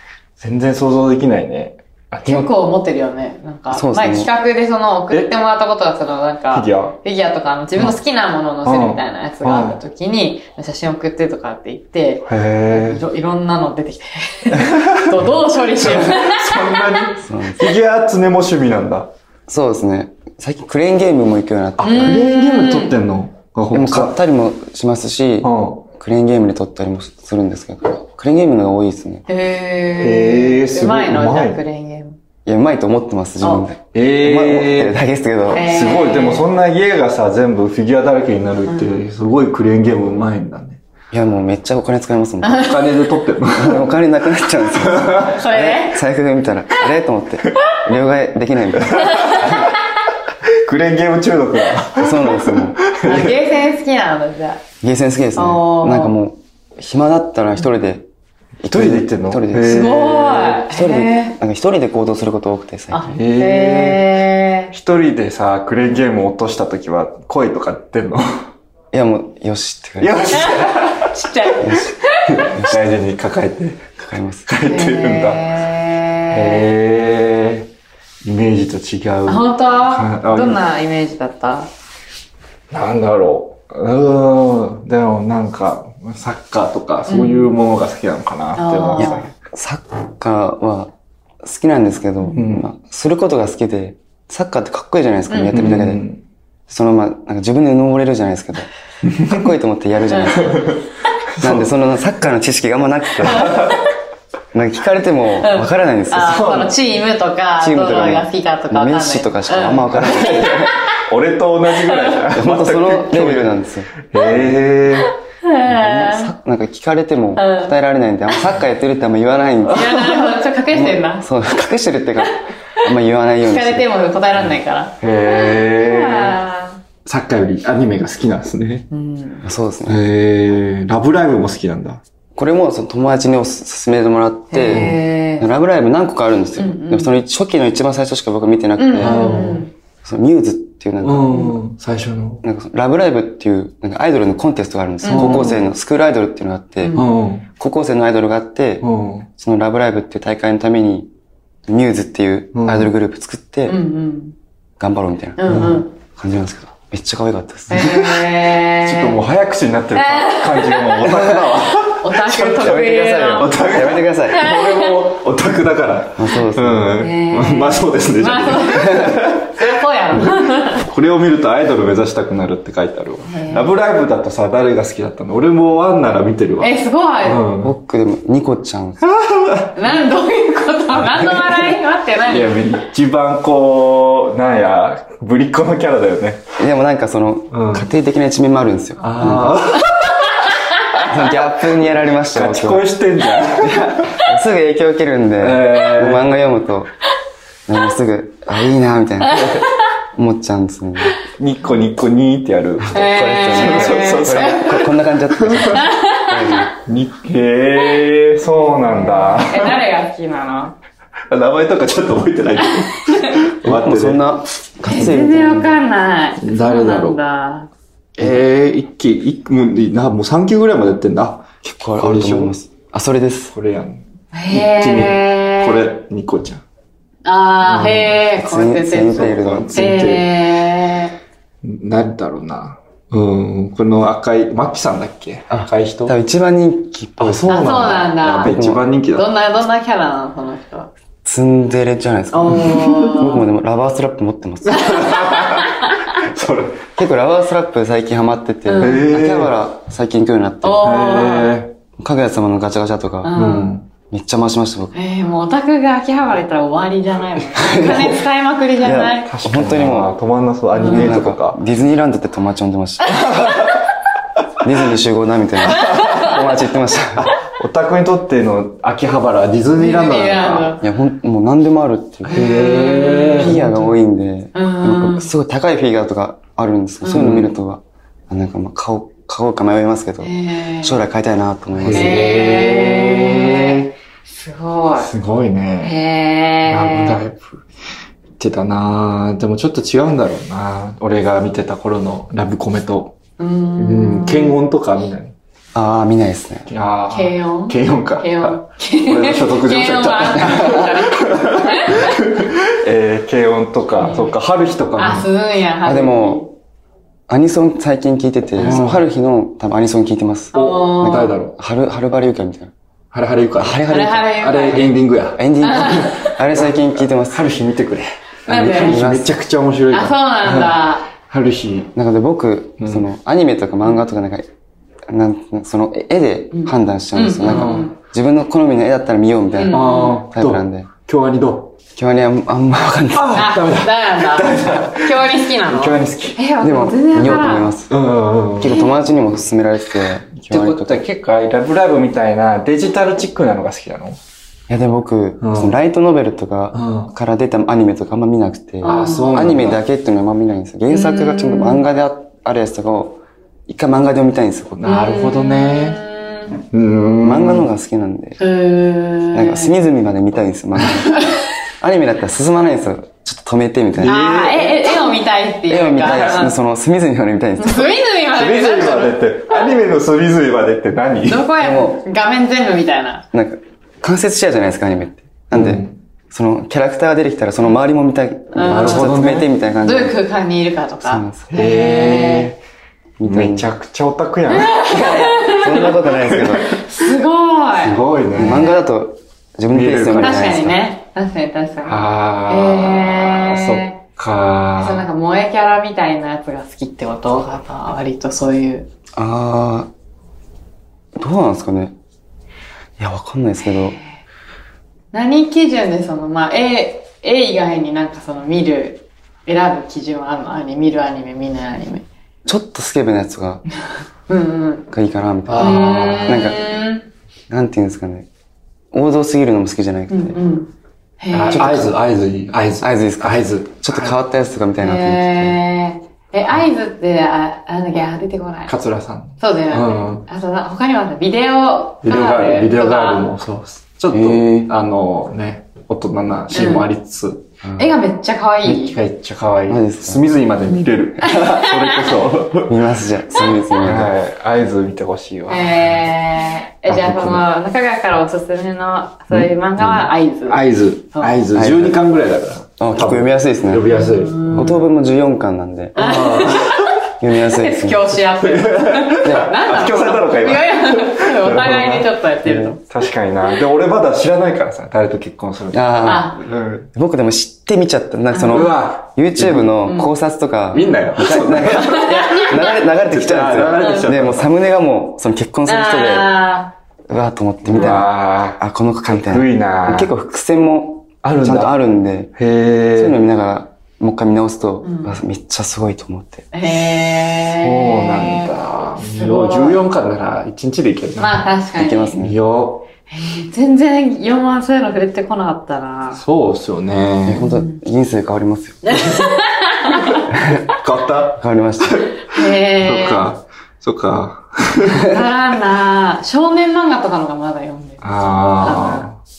全然想像できないね。あ結構持ってるよね。なんか、そうですね前企画でその送ってもらったことが、そのなんか、フィギュアフィギュアとかあの自分の好きなものを載せるみたいなやつがあった時に、写真送ってとかって言って、い へえ。ろいろんなの出て きて、どうどう処理しよ う。そんなにそうなんですフィギュア常も趣味なんだ。そうですね。最近クレーンゲームも行くようになってあ、クレーンゲーム撮ってんのがで本も当買ったりもしますし、うクレーンゲームで撮ったりもするんですけど、クレーンゲームの方が多いですね。へへーー。すうごまいいのうまじいゃあクレーンゲーム。いや、うまいと思ってます、自分ん。で。うまい思っえてるだえ。けですけど、えーすごい、でもそんな家がさ、全部フィギュアだらけになるって、すごいクレーンゲームうまいんだね。いや、もうめっちゃお金使いますもん。お金で撮ってるのお金なくなっちゃうんですよ。それで財布で見たら、あれと思って、両替できないみたい クレーンゲーム中毒だ。な。そうなんですよ、もう。あゲーセン好きなのじゃゲーセン好きですね。おーなんかもう、暇だったら一人で。一人で行ってんの一人でへー。あ。すごえ一人い。で、へなーんか一人で行動すること多くて、最あ近。、へー。一人でさ、クレーンゲーム落とした時は、声とか出 んのいや、もう、よしって感じ。よしちっ ちゃい。大事に抱えて、かかります。抱えてるんだ。へへえ。イメージと違ー。う。本あ当どんなイメージだったなんだろう。うーん。でもなんか、サッカーとか、そういうものが好きなのかなって思っいてやた。サッカーは好きなんですけど、んまあ、することが好きで、サッカーってかっこいいじゃないですか、やってるだけうで。んそのまあ、なんか自分で登れるじゃないですけど、かっこいいと思ってやるじゃないです か。なんでそのサッカーの知識があんまなくて、なんか聞かれてもわからないんですよ。あーそのチームとか、チームとどかのねが好きかとかわかんない。メッシとかしかあんまわからない。俺と同じぐらいじゃん。本当そのレベルなんですよ。へえ。サなんか聞かれても答えられないんで、あんまサッカーやってるってあんま言わないんでい。や、なるほど。ちょっと隠してんだ。そう、隠してるっていうか、あんま言わないよう聞にかしてれるても答えられないから。へえ。あサッカーよりアニメが好きなんですねー。うん。そうですね。へえ。ラブライブも好きなんだ。これもその友達におす勧めてもらって、へーラブライブ何個かあるんですよ。うんうんでもその初期の一番最初しか僕見てなくて、うんうんそのミューズっていうなんか、うん。最初の。なんかそのラブライブっていうなんかアイドルのコンテストがあるんですよ。うん高校生のスクールアイドルっていうのがあって、うんうん。高校生のアイドルがあって、うん。そのラブライブっていう大会のために、ミューズっていうアイドルグループ作ってう、ん頑張ろうみたいうん。うなんうん。感じなんですけど、めっちゃ可愛かったですね。へーちょっともう早口になってる感じがもうオタクだわ。オタクや特めてくだ有さいよ。の。やめてくださ い。俺もオタクだから。あそうですねうへん。ーまあそうですね。じゃまああそりゃそうやろ。これを見るとアイドル目指したくなるって書いてあるわへ。ーラブライブだとさ、誰が好きだったの俺もワンなら見てるわ。え、すごい。うん。僕でも、ニコちゃん、なん、どういうこと何の笑い待ってないい。や、一番こう、なんや、ぶりっ子のキャラだよね。でもなんかその、うん家庭的な一面もあるんですよ。あギャップにやられましたよ勝ち恋してんじゃん。僕 すぐ影響受けるんで、えー漫画読むと、もうすぐ、あ、いいな、みた いな、思っちゃうんですよね。ニッコニッコニーってやる。えーそうそうそうここんな感じだったんですよにへえ、そうなんだ。え、誰が好きな名前とかちょっと覚えてないけど。待もっうて、ね、そんな、の活全然わかんない。誰だそろううなんだええ一期、一期、もういいなもう3級ぐらいまでやってんだ。結構あると思います。あ、それです。これやん。へー。こ。れ、ニコちゃん。あー、へー。これツイン全テー然。ルの。えへなんだろうな。うん、この赤い、マキさんだっけあ赤い人多分一番人気っぽうなんだい。あそうなんだやっぱ一番人気ー。どだ。んな、どんなキャラなのこの人。ツンデレじゃないですか。僕おもー。でもラバーストラップ持ってます。それ。へ結構ラバーストラップ最近ハマってて、うんへー秋葉原最近行くようになって、おー。え。かぐや様のガチャガチャとうか、ん。めっちゃ回しました僕。いえー、もうオタクが秋葉原行ったら終わりじゃないもん。お金使いまくりじゃない。や、本当にもう、止まんなそう、アニう、メなんとかかか。ディズニーランドって友達呼んでました。 ディズニー集合なみたいな友達言ってました。オタクにとっての秋葉原はディズニーランドなのか。いや、ほん、もう何でもあるっていうか、フへィギュアが多いんで、うんなんかすごい高いフィギュアとかあるんですけど、そういうの見ると、あなんかまあ買おう、買おうか迷いますけど、えー将来買いたいなと思います。えー、すごい。すごいね。へラブラー。イブ見てたなぁでもちょっと違うんだろうなぁ俺が見てた頃のラブコメと。ううんん。検温とか見ない。ああ、見ないですね。あー軽音軽音か。軽音。俺の所属事務所行っちゃった。えー、軽音とか、そっか、春日とか あ、もす。るんや。あ、で、も、アニソン最近聞いてて、うんその春日の多分アニソン聞いてます。おお、誰だろう。春、春バリューキャみたいな。ハレハレゆか。ハレハあれレ。あれあれ、エンディングや。エンディング。あれ最近聞いてます。春日見てくれ。なんで春日めちゃくちゃ面白いかあ、そうら。なんだ。春日。なので僕、うんそのアニメとか漫画とかなんか、なんその絵で判断しちゃうんですよ。うんうなんんか、自分の好みの絵だったら見ようみたいなあタあ、イどプなんうで。京アニどう今日にあんあんまわかんない。ああ、ダメだ。だよな。京アニ好きなの京アニ好き。え、でも、私全然見よわうからと思いん。ます。うんうんうん。結構友達にも勧められてて、って今日こにととか。はい結構ああいうラブライブみたいなデジタルチックなのが好きなのや、でも僕、うんそのライトノベルとうかから出たアニメとかあんま見なくて、あーそうなんだアニメだけっていうのはあんま見ないんですよ。原作がちょっと漫画であるやつとかを、一回漫画で読みたいんですよ。僕なるほどね。うん漫画の方が好きなんで。うーん。なんか隅々まで見たいんですよ、漫画。アニメだったら進まないんですよ。ちょっと止めてみたいな。あーえ、え、絵を見たいっていうか。絵を見たいし、その隅々まで見たいんですよ。隅々まで隅々までって、アニメの隅々までって何どこやでも画面全部みたいな。なんか、間接視野じゃないですか、アニメって。なんで、うんそのキャラクターが出てきたらその周りも見たい。なるちょほっどとね止めてみたいな感じどうで。いう空間にいるかとそうなんかで。すへみーたいめな。ちゃくちゃオタクやん。すそんなことないですけど、すごいごいね。漫画だと自分のペースで読める確じゃないでかすにか。ね。確かに確かああ、へーそっに。そう、なんかか萌えキャラみたいなやつが好きってことが、まあ割とそういう。あー、どうなんですかね。いや、わかんないですけど。何基準でその、まあ、絵、絵以外になんかその見る、選ぶ基準はあるのアニメ、見るアニメ、見ないアニメ。ちょっとスケベなやつがうんうん。がいいかな、みたいな。あなんかか、なんていうんですかね。王道すぎるのも好きじゃなくて、うんうん。へあー合図、合図いい、合図。合図いいですか合図。ちょっと変わったやつとかみたいなと思ってて。へーえ、合図って、あ、あなんだっけ、あ出てこない。桂さん。そうだよね。うんあとな、他にもあったビデオビデオガール、ビデオガールもそうです。ちょっとへー、あのね、大人なシーンもありつつ、絵がめっちゃ可愛めい。っちゃ可愛マジでい。すか隅々まで見れる。それこそ。見ますじゃあ、そうですね。はい。合図見てほしいわ。えー、えじゃあ、その、中川からおすすめの、そういう漫画は合図。合図。そう合図。合図12巻ぐらいだから。あ、あ、結構読みやすいですね。呼びやすい。五等分も14巻なんで、読みやすいです不ね。教し 合ってる。 なんだ発狂されたのか、い今。やいや、 お互いにちょっとやってると。確かにな。で、俺まだ知らないからさ、誰と結婚するの。ああう、あん。、僕でも知ってみちゃった。なんかそうの、わ。 YouTube の考察とか、みんなよ。なんか流れ、流れてきちゃう流んれてできちゃすよ。うで、もうサムネがもう、その結婚する人で、あうわーと思ってみうたいな。わあ、この子かみたー。古いいなな。。結構。伏線も、あるんだちゃんとあるんで、へそういうのー。見ながら、もう一回見直すと、うわめっちゃすごいと思って。ー、へそうなんー。だ。すいや、ごい。 14巻なら1日でいけるな。まあ確かに。いけますねいや、全然読まそういうの触れてこなかったな。そうっすよね。本当人生変わりますよ。買った変わりまし た。へそえ。っか。そっか。わからんな。少年漫画とかのがまだ読んでる。あ